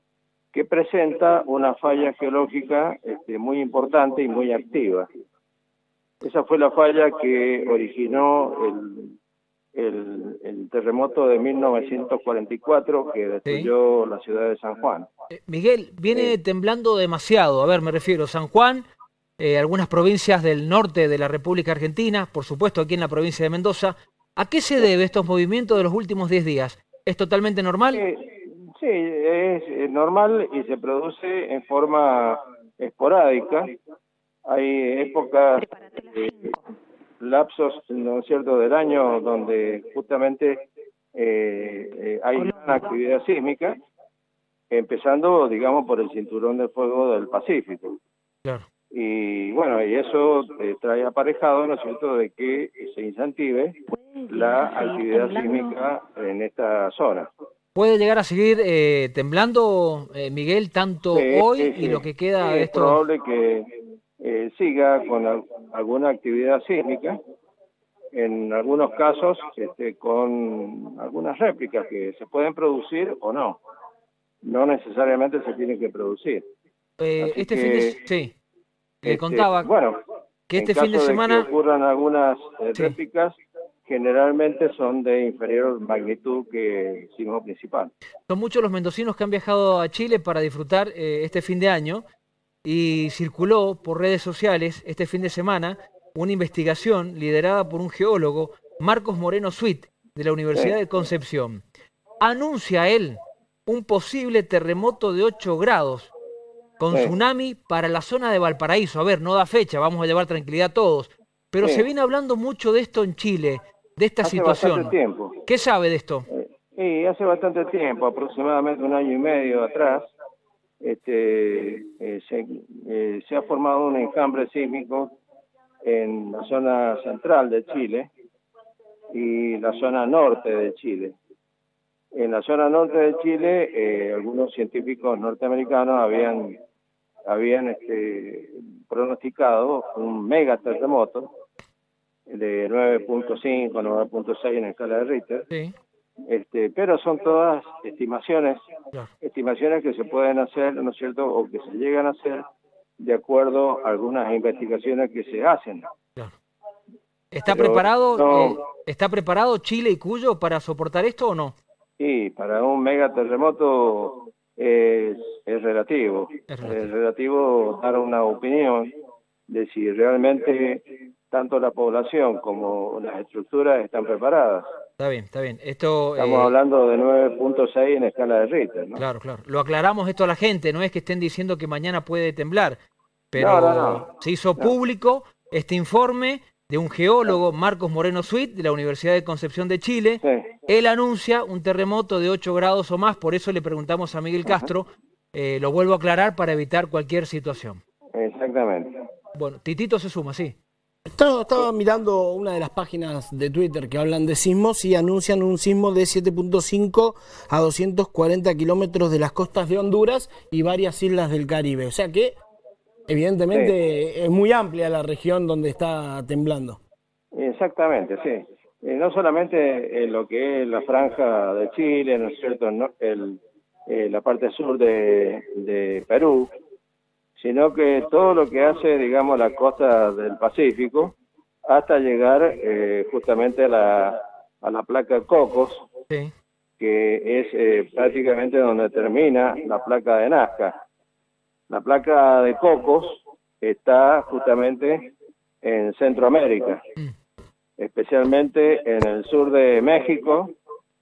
que presenta una falla geológica este, muy importante y muy activa. Esa fue la falla que originó el, el, el terremoto de 1944 que destruyó la ciudad de San Juan. Eh, Miguel, viene temblando demasiado. A ver, me refiero, San Juan, eh, algunas provincias del norte de la República Argentina, por supuesto aquí en la provincia de Mendoza. ¿A qué se debe estos movimientos de los últimos 10 días? ¿Es totalmente normal? Sí, es normal y se produce en forma esporádica. Hay épocas, eh, lapsos, ¿no es cierto?, del año donde justamente eh, eh, hay una actividad sísmica, empezando, digamos, por el cinturón de fuego del Pacífico. Claro. Y bueno, y eso eh, trae aparejado, ¿no es cierto?, de que se incentive la actividad sísmica en esta zona. ¿Puede llegar a seguir eh, temblando, Miguel, tanto hoy y lo que queda de es esto? probable que eh, siga con al- alguna actividad sísmica, en algunos casos este, con algunas réplicas que se pueden producir o no. No necesariamente se tienen que producir. Eh, este que, fin de... Sí, le Este, contaba Bueno, que en este fin de caso semana... que ocurran algunas eh, Sí. réplicas, generalmente son de inferior magnitud que el sismo principal. Son muchos los mendocinos que han viajado a Chile para disfrutar eh, este fin de año y circuló por redes sociales este fin de semana una investigación liderada por un geólogo, Marcos Moreno Suit, de la Universidad de Concepción. Anuncia él un posible terremoto de 8 grados con tsunami para la zona de Valparaíso. A ver, no da fecha, vamos a llevar tranquilidad a todos. Pero Sí. se viene hablando mucho de esto en Chile, de esta Hace situación. bastante tiempo. ¿Qué sabe de esto? Sí, hace bastante tiempo, aproximadamente un año y medio atrás, este, eh, se, eh, se ha formado un enjambre sísmico en la zona central de Chile y la zona norte de Chile. En la zona norte de Chile, eh, algunos científicos norteamericanos habían habían este, pronosticado un mega terremoto de 9.5, 9.6 en escala de Richter, Sí, este, pero son todas estimaciones, claro. estimaciones que se pueden hacer, ¿no es cierto?, o que se llegan a hacer de acuerdo a algunas investigaciones que se hacen. ¿Está Pero preparado, no- eh, ¿Está preparado Chile y Cuyo para soportar esto o no? Y para un megaterremoto es, es relativo. Es Es relativo. relativo. dar una opinión de si realmente tanto la población como las estructuras están preparadas. Está bien, está bien. Esto, Estamos eh, hablando de 9.6 en escala de Richter, ¿no? claro, claro. Lo aclaramos esto a la gente, no es que estén diciendo que mañana puede temblar, pero No, no, no. se hizo público este informe de un geólogo, Marcos Moreno Suit, de la Universidad de Concepción de Chile. Sí. Él anuncia un terremoto de 8 grados o más, por eso le preguntamos a Miguel Castro. Eh, lo vuelvo a aclarar para evitar cualquier situación. Exactamente. Bueno, Titito se suma, sí. Estaba, estaba mirando una de las páginas de Twitter que hablan de sismos y anuncian un sismo de 7.5 a 240 kilómetros de las costas de Honduras y varias islas del Caribe. O sea que, evidentemente, es muy amplia la región donde está temblando. Exactamente, sí. Eh, no solamente en lo que es la franja de Chile, ¿no es cierto?, no- el, eh, la parte sur de, de Perú, sino que todo lo que hace, digamos, la costa del Pacífico, hasta llegar eh, justamente a la, a la placa Cocos, Sí. que es eh, prácticamente donde termina la placa de Nazca. La placa de Cocos está justamente en Centroamérica, especialmente en el sur de México